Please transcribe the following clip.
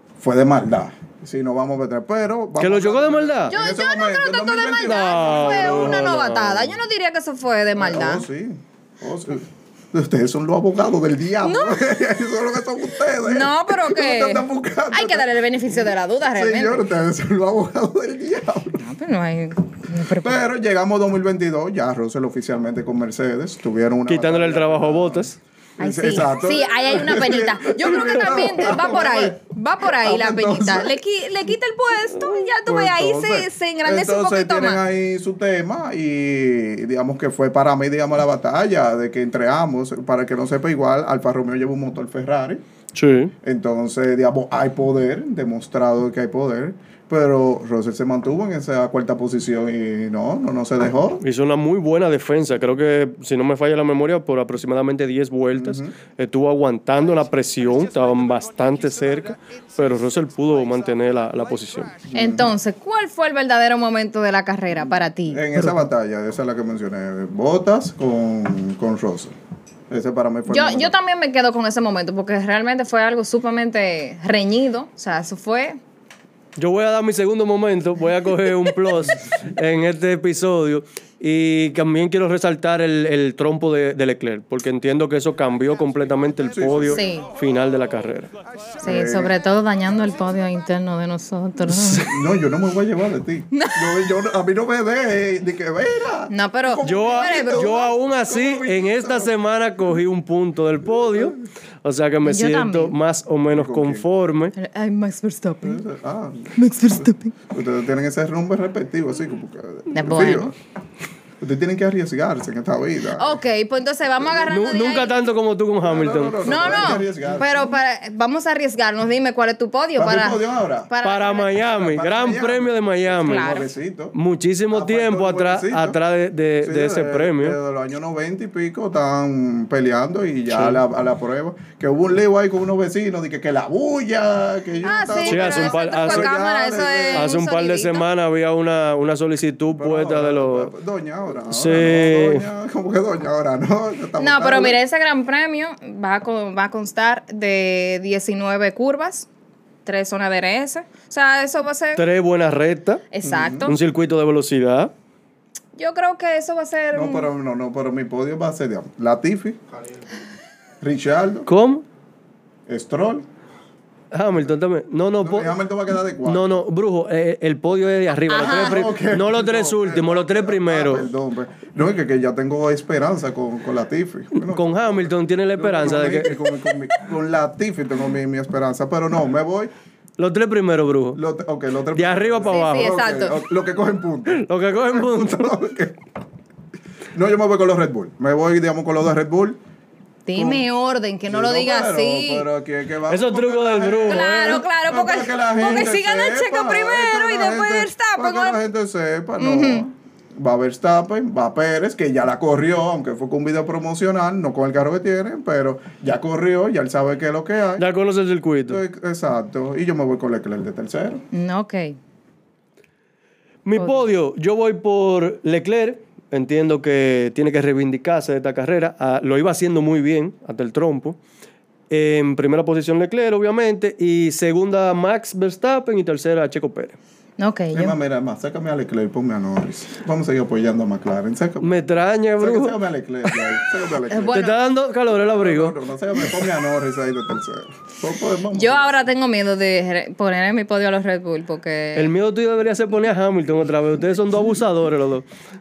fue de maldad. Si no vamos a ver, pero... vamos ¿Que lo a- chocó de maldad? Yo, En ese yo no momento, creo tanto de 2022. maldad, No, fue una no, no. novatada. Yo no diría que eso fue de maldad. Oh, sí. Oh, sí. Ustedes son los abogados del diablo. Eso es lo que son ustedes. No, pero que Ustedes están buscando. hay que darle el beneficio de la duda realmente. Señor, ustedes son los abogados del diablo. No, Ah, pero no hay. no, pero- Pero llegamos a 2022, ya Russell oficialmente con Mercedes. Tuvieron una Quitándole el trabajo a Botas. Ay, sí. Exacto. Sí, ahí hay una penita. Yo creo que también te- va por ahí. Va por ahí la Vamos, entonces. penita. Le, qui- le quita el puesto y ya tú Pues ves, ahí se, entonces- se engrandece un entonces poquito tienen más. ahí su tema y digamos que fue para mí, digamos, la batalla de que entre ambos, para el que no sepa igual, Alfa Romeo lleva un motor Ferrari. Sí. Entonces, digamos, hay poder, demostrado que hay poder, pero Russell se mantuvo en esa cuarta posición y no, no, no Ah. se dejó. Hizo una muy buena defensa. Creo que, si no me falla la memoria, por aproximadamente 10 vueltas. Estuvo aguantando la presión. Estaban bastante cerca. Pero Russell pudo mantener la, la posición. Entonces, ¿cuál fue el verdadero momento de la carrera para ti? En esa batalla, esa es la que mencioné, Botas con, con Russell. Ese para mí fue el Yo, número yo también me quedo con ese momento porque realmente fue algo sumamente reñido. O sea, eso fue. Yo voy a dar mi segundo momento, voy a coger un plus en este episodio y también quiero resaltar el, el trompo de, de Leclerc, porque entiendo que eso cambió completamente el podio Sí. final de la carrera. Sí, sobre todo dañando el podio interno de nosotros. No, yo no me voy a llevar de ti. No, yo no- a mí no me dé de que vera. No, pero. Yo, a- Pero, yo aún así, en esta semana cogí un punto del podio, o sea que me Yo siento también. más o menos quién? conforme. pero- Ay, Max Verstappen. Ah, Max Verstappen. ustedes tienen ese rumbo respectivo, así como que. De bueno. Ustedes tienen que arriesgarse en esta vida. Ok, pues entonces vamos agarrando. de Nu- ahí. nunca tanto como tú con Hamilton. No, hay que no, arriesgarse. pero para, vamos a arriesgarnos. Dime cuál es tu podio ¿Para mi para. podio ahora? para- Para Miami, Para Gran Miami. Premio de Miami. Claro. Nuevecito. Muchísimo Ah, tiempo falta un atrás, nuevecito. atrás de, de- Sí, de ese desde- premio. Desde los años 90 y pico están peleando y ya a, la, a la prueba. Que hubo un lío ahí con unos vecinos, de que, que la bulla, que yo Ah, estaba- sí, Sí, pero hace un eso par- está hace- con cámara, eso es Hace un par de sonidito. semanas había una, una solicitud Pero puesta ahora, de los... Doña, ahora. ahora Sí. no, doña, ¿Cómo que doña? Ahora no. ya estamos No, pero tarde. mire, ese gran premio va a, co- va a constar de 19 curvas, tres zonas de DRS. O sea, eso va a ser. Tres Mm-hmm. buenas rectas, Exacto. un circuito de velocidad. Yo creo que eso va a ser. No, un- pero no, no, pero mi podio va a ser digamos, Latifi, Richardo, ¿Cómo? Stroll. Hamilton también. No, no, po- No, Hamilton va a quedar de cuatro. no, no, brujo, eh, el podio es de arriba. los Ajá. tres pri- Ok, No los tres perdón, últimos, los tres perdón, primeros. ah, perdón, per- no, es que, que ya tengo esperanza con, con Latifi. Bueno, Con Hamilton tiene la esperanza de con- que... Con, con mi- con Latifi tengo mi, mi esperanza, pero no, me voy. Los tres primeros, brujo. Lo, ok, lo otro- De arriba para Sí, abajo. sí, Ok, exacto. ok, lo que cogen punto. Lo que cogen punto. Ok. No, yo me voy con los Red Bull. Me voy, digamos, con los de Red Bull. Dime orden, que no Sí, lo diga pero- así. pero que- que vamos Esos con trucos la del ¿eh? gente. brujo, Claro, claro, No, porque- para que la porque gente si gana sepa, Checo para que primero y la después gente- Verstappen, Para que ¿no? la gente sepa, no. va Verstappen, va Pérez, que ya la corrió, aunque fue con un video promocional, no con el carro que tienen, pero ya corrió, ya él sabe qué es lo que hay. Ya conoce el circuito. Exacto. Y yo me voy con Leclerc de tercero. Mm, Ok. Mi Ok. podio, yo voy por Leclerc. Entiendo que tiene que reivindicarse de esta carrera. Ah, lo iba haciendo muy bien hasta el trompo. En primera posición Leclerc, obviamente. Y segunda Max Verstappen y tercera Checo Pérez. Ok, Es yo. más, mira, más, sácame a Leclerc, ponme a Norris. Vamos a seguir apoyando a McLaren. Sácame, Me extraña, sácame, brujo. sácame a Leclerc. ya, Sácame a Leclerc. bueno, Te está dando calor el No, abrigo. no, no, sácame, ponme a Norris ahí de tercero. Pues, pues, vamos. Yo ahora tengo miedo de re- poner en mi podio a los Red Bull porque El miedo tuyo debería ser poner a Hamilton otra vez. Ustedes son dos abusadores los dos.